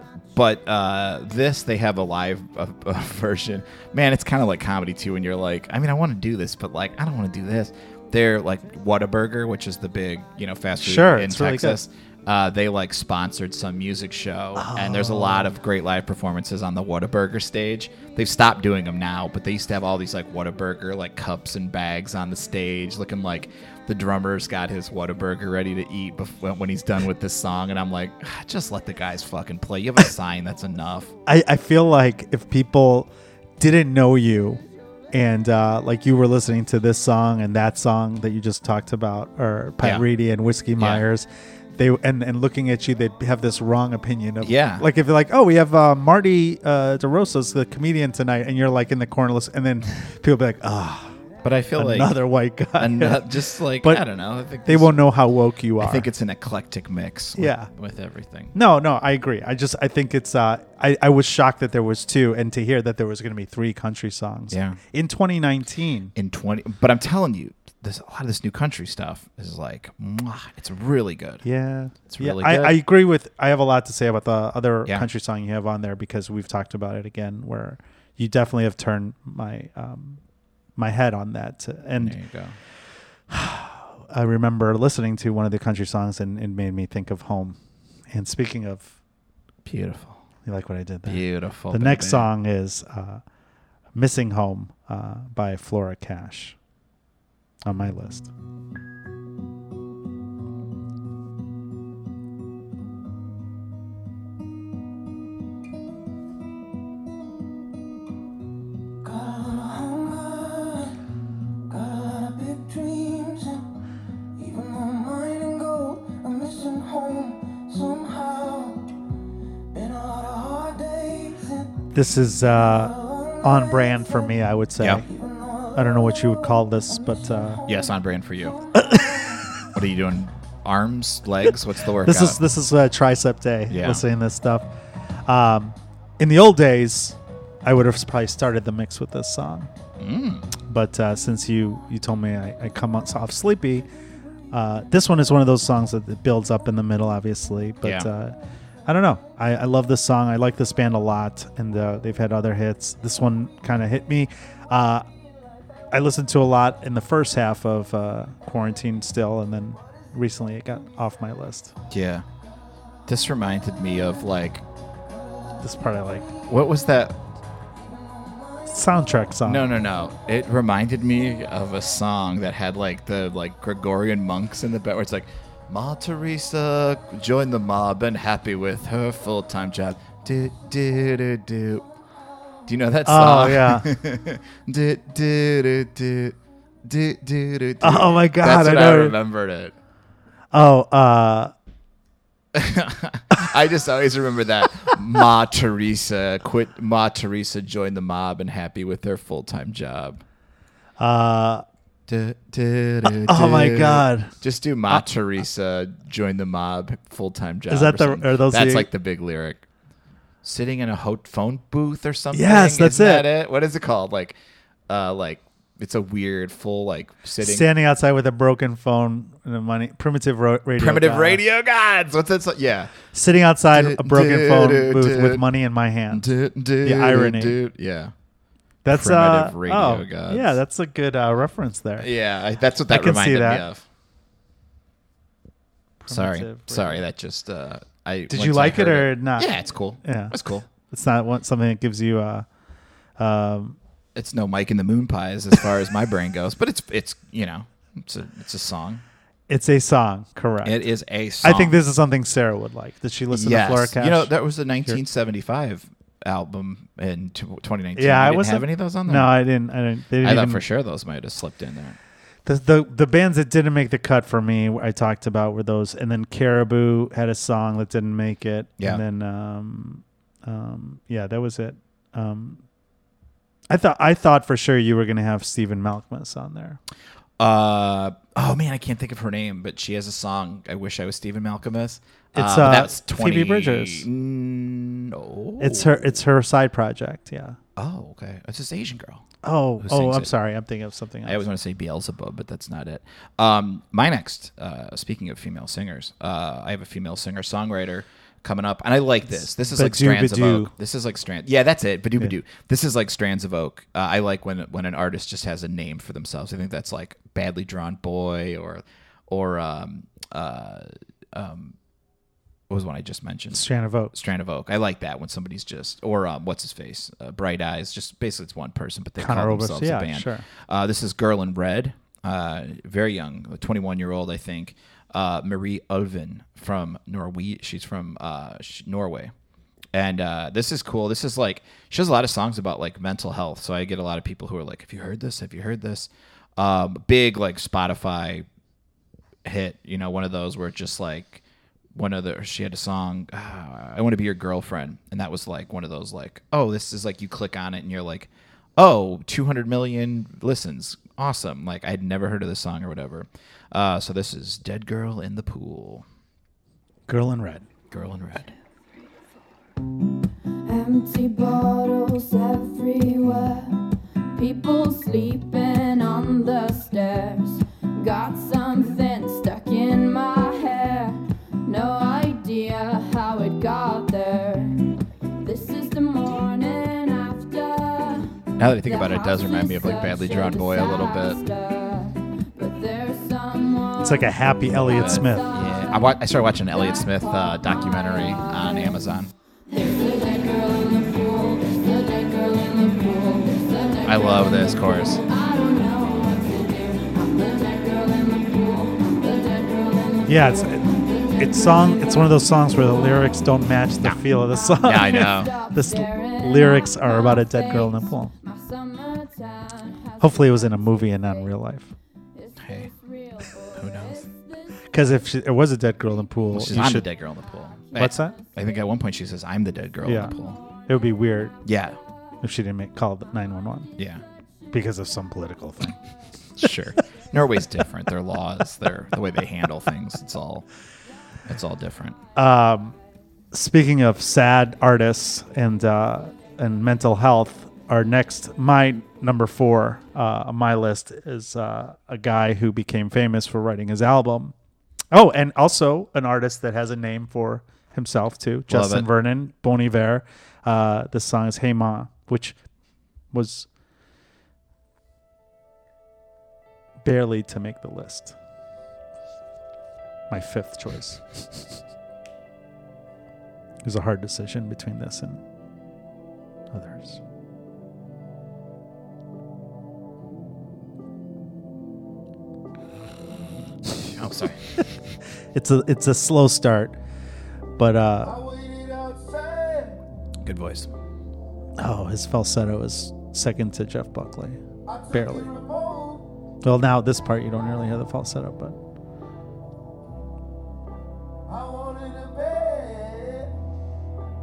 but uh, this they have a live uh, uh, version. Man, it's kind of like comedy too. When you're like, I mean, I want to do this, but like, I don't want to do this. They're like Whataburger, which is the big you know fast food Sure, in it's really good. Texas. uh, they like sponsored some music show, and there's a lot of great live performances on the Whataburger stage. They've stopped doing them now, but they used to have all these like Whataburger like cups and bags on the stage, looking like the drummer's got his Whataburger ready to eat before, when he's done with this song. And I'm like, "Ah, just let the guys fucking play. You have a sign, that's enough. I, I feel like if people didn't know you and uh, like you were listening to this song and that song that you just talked about or Pat Yeah. Reedy and Whiskey Myers they and, and looking at you they'd have this wrong opinion of Yeah. like if you're like oh we have uh, Marty uh, DeRosa's the comedian tonight and you're like in the corner list and then people be like ah But I feel another white guy like ano- just like But I don't know. I think they this- won't know how woke you I are think it's an eclectic mix. With, Yeah. with everything. No, no, I agree. I just I think it's uh I, I was shocked that there was two and to hear that there was gonna be three country songs. Yeah. In twenty nineteen. in 20 but i'm telling you this a lot of this new country stuff is like mwah, it's really good Yeah. It's really I, good. I agree with I have a lot to say about the other Yeah. country song you have on there because we've talked about it again where you definitely have turned my um my head on that to, and there you go I remember listening to one of the country songs and it made me think of home. And speaking of beautiful you like what I did there? beautiful The next baby. song is uh, Missing Home uh, by Flora Cash on my list. Got big dreams, and even though mine ain't gold, I'm missing home somehow. Been a lot of hard days, and This is uh, on brand for me, I would say. Yeah. I don't know what you would call this, but uh, yes on brand for you what are you doing arms legs what's the workout this is this is uh, tricep day. Yeah. Listening to this stuff. Um, in the old days, I would have probably started the mix with this song. Mm. But uh, since you you told me I, I come out off sleepy, uh, this one is one of those songs that it builds up in the middle, obviously. But Yeah. uh, I don't know. I, I love this song. I like this band a lot, and uh, they've had other hits. This one kind of hit me. Uh, I listened to a lot in the first half of uh, quarantine still, and then recently it got off my list. Yeah. This reminded me of like This part I like. what was that? Soundtrack song. No, no, no. It reminded me of a song that had like the like Gregorian monks in the back where it's like Ma Teresa joined the mob and happy with her full time job. Do do do do. Do you know that Oh, song? yeah. do, do, do, do. Do, do, do, do. Oh, my God, That's I what know I it. remembered it. Oh, uh, I just always remember that Ma Teresa quit. Ma Teresa joined the mob and happy with their full time job. uh, Du- du- du- oh my du. God. Just do Ma Teresa join the mob full time job. Is that or the- something. are those That's the- like the big lyric. Sitting in a ho- phone booth or something. Yes, that's Isn't it. that What is it called? Like, uh, like it's a weird full like sitting. standing outside with a broken phone and a money primitive ro- radio. Primitive dial. radio gods. What's that? so- Yeah. Sitting outside a broken phone Du- booth du- with money in my hand. Du- du- The irony. du- Yeah. That's primitive uh, radio oh, gods. Yeah, that's a good uh, reference there. Yeah, I, that's what I that can see reminded that. me of. Sorry, Primitive sorry, radio. that just uh, I. Did once you I like it heard or not? Yeah, it's cool. Yeah. it's cool. It's not one, something that gives you uh, um, It's no Mike and the Moon Pies as far as my brain goes, but it's it's you know it's a it's a song. it's a song, correct? It is a song. I think this is something Sarah would like. Did she listen yes. to Flora You know that was the 1975 album in t- 2019. yeah, You I didn't wasn't have any of those on there. No, I didn't. I didn't. They didn't I thought even- for sure those might have slipped in there. The, the the bands that didn't make the cut for me, I talked about were those, and then Caribou had a song that didn't make it, Yeah. and then um, um, yeah, that was it. Um, I thought I thought for sure you were gonna have Stephen Malkmus on there. Uh oh man, I can't think of her name, but she has a song. I wish I was Stephen Malcolmus. It's, but uh, that's 20 Phoebe Bridgers. No, It's her it's her side project, yeah. Oh, okay. It's this Asian girl. Oh, Who oh, sings I'm it? sorry, I'm thinking of something I else. always want to say Beelzebub, but that's not it. Um, my next, uh, speaking of female singers, uh, I have a female singer songwriter coming up, and I like this. This is like Badoo strands Badoo. of oak. This is like strands. Yeah, that's it. Badoo badoo. This is like strands of oak. Uh, I like when when an artist just has a name for themselves. I think that's like badly drawn boy or or um uh um what was one I just mentioned. Strand of Oak. Strand of Oak. I like that when somebody's just or um, what's his face, uh, Bright Eyes. Just basically, it's one person, but they Conor call Oberst, themselves yeah, a band. sure. Uh, this is Girl in Red, uh, very young, a 21 year old, I think. Uh, Marie Ulven from Norway. She's from uh, sh- Norway. And uh, this is cool. This is like she has a lot of songs about like mental health. So I get a lot of people who are like, "Have you heard this? Have you heard this?" Um, big like Spotify hit, you know, one of those where it just like one of the she had a song, ah, I want to be your girlfriend, and that was like one of those like, oh, this is like you click on it and you're like, oh, 200 million listens, awesome. Like I'd never heard of this song or whatever. Uh, so this is Dead Girl in the Pool, Girl in Red. Girl in Red. Empty bottles everywhere. People sleeping on the stairs. Got something stuck in my hair. No idea how it got there. This is the morning after. Now that I think about it, it does remind me of like Badly Drawn Boy a little bit. bit. It's like a happy Elliott Smith. Yeah, I, wa- I started watching an Elliott Smith uh, documentary on Amazon. I I love this chorus. Yeah, it's it's song. It's one of those songs where the lyrics don't match the feel of the song. Yeah, I know. The s- lyrics are about a dead girl in a pool. Hopefully, it was in a movie and not in real life. Hey, who knows? Because if she, it was a dead girl in the pool, Well, she's you I'm should- the dead girl in the pool. What's I- that? I think at one point she says, "I'm the dead girl Yeah. in the pool." It would be weird Yeah, if she didn't make call the 911 yeah. because of some political thing. Sure. Norway's different. Their laws, their the way they handle things, it's all Um, it's all different. Speaking of sad artists and uh, and mental health are next. My number four uh, on my list is uh, a guy who became famous for writing his album. Oh, and also an artist that has a name for himself too, Justin it. Vernon, Bon Iver. Uh, the song is "Hey Ma," which was barely to make the list. My fifth choice. It was a hard decision between this and others. Oh, sorry. It's a it's a slow start, but uh, I waited outside. Good voice. oh, his falsetto is second to Jeff Buckley. I took Barely. the remote. Well, now this part you don't really hear the falsetto, but I wanted a bed.